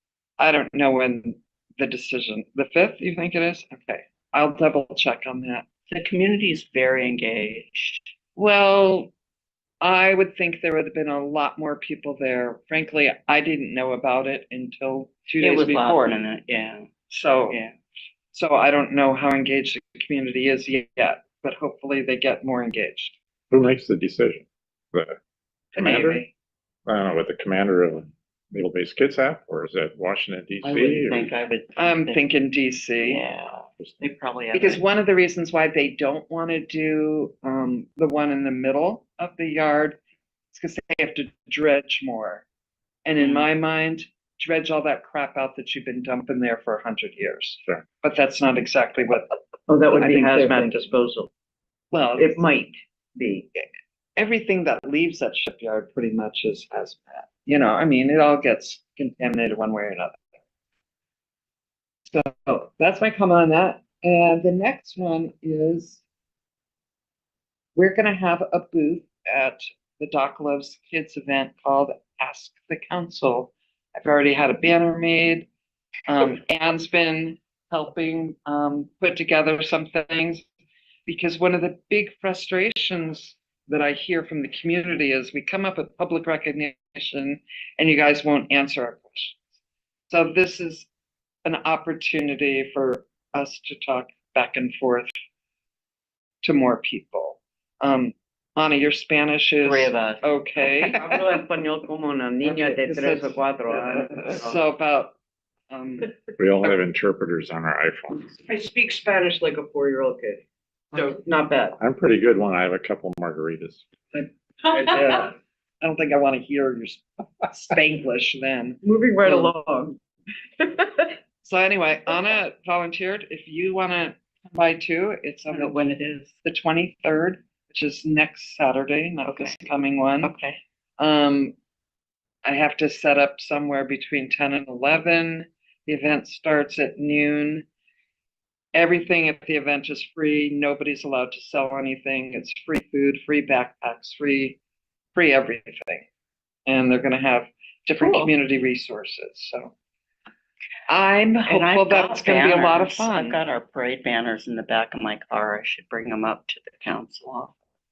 I don't know when the decision, the fifth, you think it is? Okay, I'll double check on that. The community is very engaged. Well, I would think there would have been a lot more people there. Frankly, I didn't know about it until two It days was last before. minute, yeah, So, yeah. so I don't know how engaged the community is yet, but hopefully they get more engaged. Who makes the decision? The, The Commander? Navy. I don't know, what the commander of Naval Base Kids have, or is that Washington DC? I would or- think I would. I'm thinking DC. Yeah, they probably have. Because a- one of the reasons why they don't want to do um, the one in the middle of the yard is because they have to dredge more. And in Mm. my mind, dredge all that crap out that you've been dumping there for a hundred years. Sure. But that's not exactly what, Oh, that would I be think hazmat hazmat disposal. well, It might be. everything that leaves that shipyard pretty much is hazmat. You know, I mean, it all gets contaminated one way or another. So that's my comment on that. And the next one is we're gonna have a booth at the Doc Loves Kids event called Ask the Council. I've already had a banner made. Um, Anne's been helping, um, put together some things. Because one of the big frustrations that I hear from the community is we come up with public recognition and you guys won't answer our questions. So this is an opportunity for us to talk back and forth to more people. Um, Ana, your Spanish is Three of us. okay. Hablo español como una niña de Okay, tres so- o cuatro años. So about, um, We all have interpreters on our iPhones. I speak Spanish like a four-year-old kid, so not bad. I'm pretty good when I have a couple margaritas. yeah, I don't think I want to hear your Spanglish then. Moving right Mm. along. So anyway, Anna volunteered. If you want to come by too, it's I on don't know the when it is. the twenty-third, which is next Saturday, not this coming one. Okay. Um, I have to set up somewhere between ten and eleven. The event starts at noon. Everything at the event is free. Nobody's allowed to sell anything. It's free food, free backpacks, free, free everything. And they're gonna have different Cool. community resources, so. I'm And I've hopeful that got it's gonna be a lot of banners. fun. I've got our parade banners in the back of my car. I should bring them up to the council.